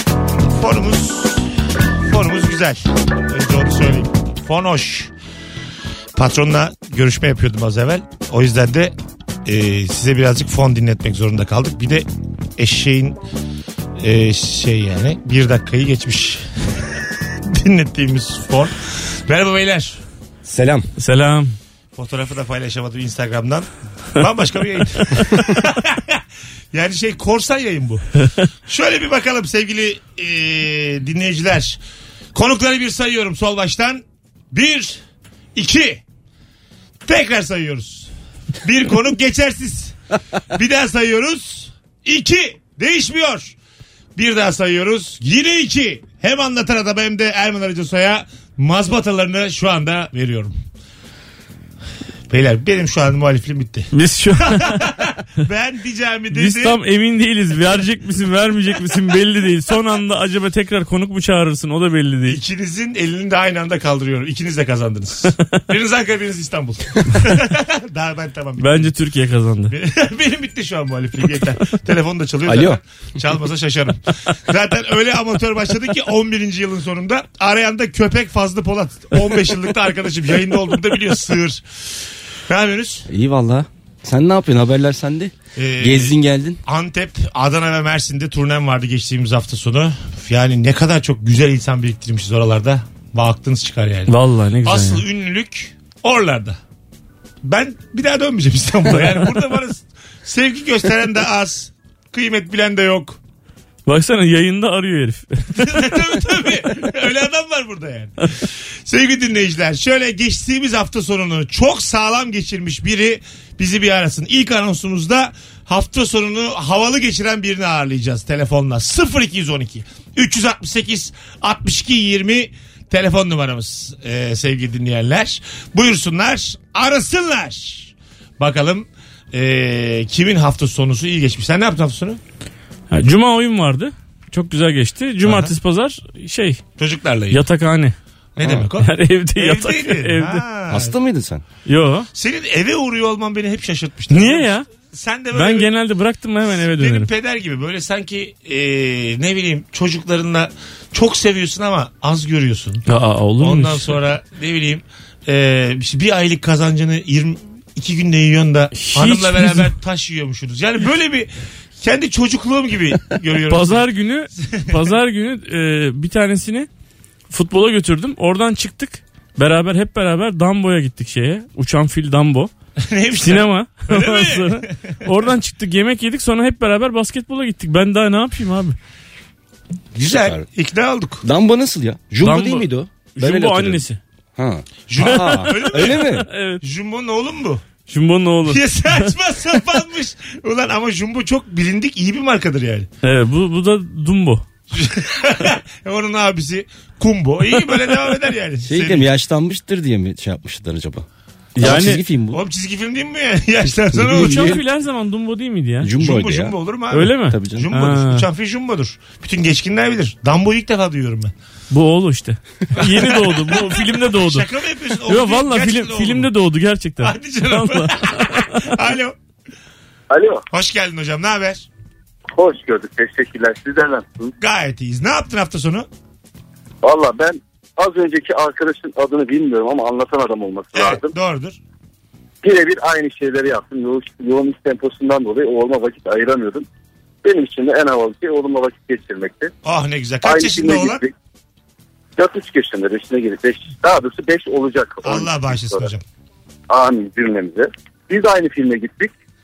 Fonumuz fonumuz güzel. Önce onu söyleyeyim. Fon hoş. Patronla görüşme yapıyordum az evvel. O yüzden de e, size birazcık fon dinletmek zorunda kaldık. Bir de eşeğin e, şey yani bir dakikayı geçmiş dinlettiğimiz fon. Merhaba beyler. Selam. Selam. Fotoğrafı da paylaşamadım Instagram'dan. Bambaşka bir yayın. yani şey korsan yayın bu. Şöyle bir bakalım sevgili eee, dinleyiciler. Konukları bir sayıyorum sol baştan. Bir, iki. Tekrar sayıyoruz. Bir konuk geçersiz. Bir daha sayıyoruz. İki. Değişmiyor. Bir daha sayıyoruz. Yine iki. Hem anlatan adama hem de Erman Arıcı Soy'a mazbatalarını şu anda veriyorum. Beyler benim şu an muhalifliğim bitti. Biz şu an Ben diyeceğimi dedi. biz tam emin değiliz. Verecek misin vermeyecek misin belli değil. Son anda acaba tekrar konuk mu çağırırsın o da belli değil. İkinizin elini de aynı anda kaldırıyorum. İkiniz de kazandınız. biriniz Ankara, biriniz İstanbul. Daha ben tamam. Bence Türkiye kazandı. Benim bitti şu an muhalifliğim yeter. Telefon da çalıyor Alo. zaten. Çalmasa şaşarım. Zaten öyle amatör başladı ki 11. yılın sonunda arayan da köpek Fazlı Polat. 15 yıllıkta arkadaşım. Yayında olduğunu da biliyor sığır. Ne yapıyorsunuz? İyi valla. Sen ne yapıyorsun? Haberler sende. Ee, Gezdin geldin. Antep, Adana ve Mersin'de turnem vardı geçtiğimiz hafta sonu. Yani ne kadar çok güzel insan biriktirmişiz oralarda. Bak aklınız çıkar yani. Vallahi ne güzel. Asıl ya. ünlülük oralarda. Ben bir daha dönmeyeceğim İstanbul'a. Yani burada varız. Sevgi gösteren de az. Kıymet bilen de yok. Baksana yayında arıyor herif. tabii tabii. Öyle adam var burada yani. Sevgili dinleyiciler şöyle geçtiğimiz hafta sonunu çok sağlam geçirmiş biri bizi bir arasın. İlk anonsumuzda hafta sonunu havalı geçiren birini ağırlayacağız telefonla. 0212 368 62 20 telefon numaramız ee, sevgili dinleyenler. Buyursunlar arasınlar. Bakalım ee, kimin hafta sonusu iyi geçmiş. Sen ne yaptın hafta sonu? Ha, Cuma oyun vardı. Çok güzel geçti. Cumartesi pazar şey Çocuklarla iyi. yatakhane. ne demek o? Yani evde yatak Evdeydin. evde. Ha. Hasta mıydın sen? Yo. Senin eve uğruyor olman beni hep şaşırtmıştı. Niye ya? Sen de böyle Ben bir- genelde bıraktım mı hemen eve benim dönerim. peder gibi böyle sanki e, ne bileyim çocuklarınla çok seviyorsun ama az görüyorsun. Aa olur mu? Ondan hiç? sonra ne bileyim e, işte bir aylık kazancını 20 iki günde yiyorsun da Hiç hanımla beraber bizim- taş yiyormuşsunuz. Yani böyle bir kendi çocukluğum gibi görüyorum. Pazar günü pazar günü e, bir tanesini futbola götürdüm. Oradan çıktık. Beraber hep beraber Dambo'ya gittik şeye. Uçan fil Dambo. Neymiş lan? Sinema. Öyle Ondan mi? sonra oradan çıktık yemek yedik sonra hep beraber basketbola gittik. Ben daha ne yapayım abi? Güzel. ikna olduk. Damba nasıl ya? Jumbo Dumbo. değil miydi o? Ben öyle Jumbo hatırlıyorum. annesi. Ha. Jumbo. Aa, Öyle mi? öyle mi? Evet. Jumbo'nun oğlu mu bu? Jumbo'nun oğlu. Ya saçma sapanmış. Ulan ama Jumbo çok bilindik iyi bir markadır yani. Evet bu, bu da Dumbo. Onun abisi Kumbo. İyi böyle devam eder yani. Şey Senin- diyeyim yaşlanmıştır diye mi şey yapmışlar acaba? Yani. Yani- Çizgi film bu. Oğlum çizgi film değil mi ya? Yaştan sonra olur. Uçan fil her zaman Dumbo değil miydi ya? Jumbo Jumbo'ydu ya. jumbo olur mu abi? Öyle mi? Tabii canım. Jumbo'dur. Ha. Uçan fil jumbo'dur. Bütün geçkinler bilir. Dambo'yu ilk defa duyuyorum ben. Bu oğlu işte. Yeni doğdu. Bu filmde doğdu. Şaka mı yapıyorsun? Oğlum Yok değil, valla gerçekten film, oğlum. filmde doğdu gerçekten. Hadi canım. Vallahi. Alo. Alo. Hoş geldin hocam. Ne haber? Hoş gördük. Teşekkürler. Sizler nasılsınız? Gayet iyiyiz. Ne yaptın hafta sonu? Valla ben az önceki arkadaşın adını bilmiyorum ama anlatan adam olması lazım. doğrudur. Birebir aynı şeyleri yaptım. Yoğun, yoğun iş temposundan dolayı oğluma vakit ayıramıyordum. Benim için de en havalı şey oğlumla vakit geçirmekti. Ah ne güzel. Kaç Aynı yaşında günde olan? gittik. Ya 3 yaşında 5'ine girip 5. Daha doğrusu 5 olacak. Allah 12 bağışlasın sonra. hocam. Amin cümlemize. Biz de aynı filme gittik.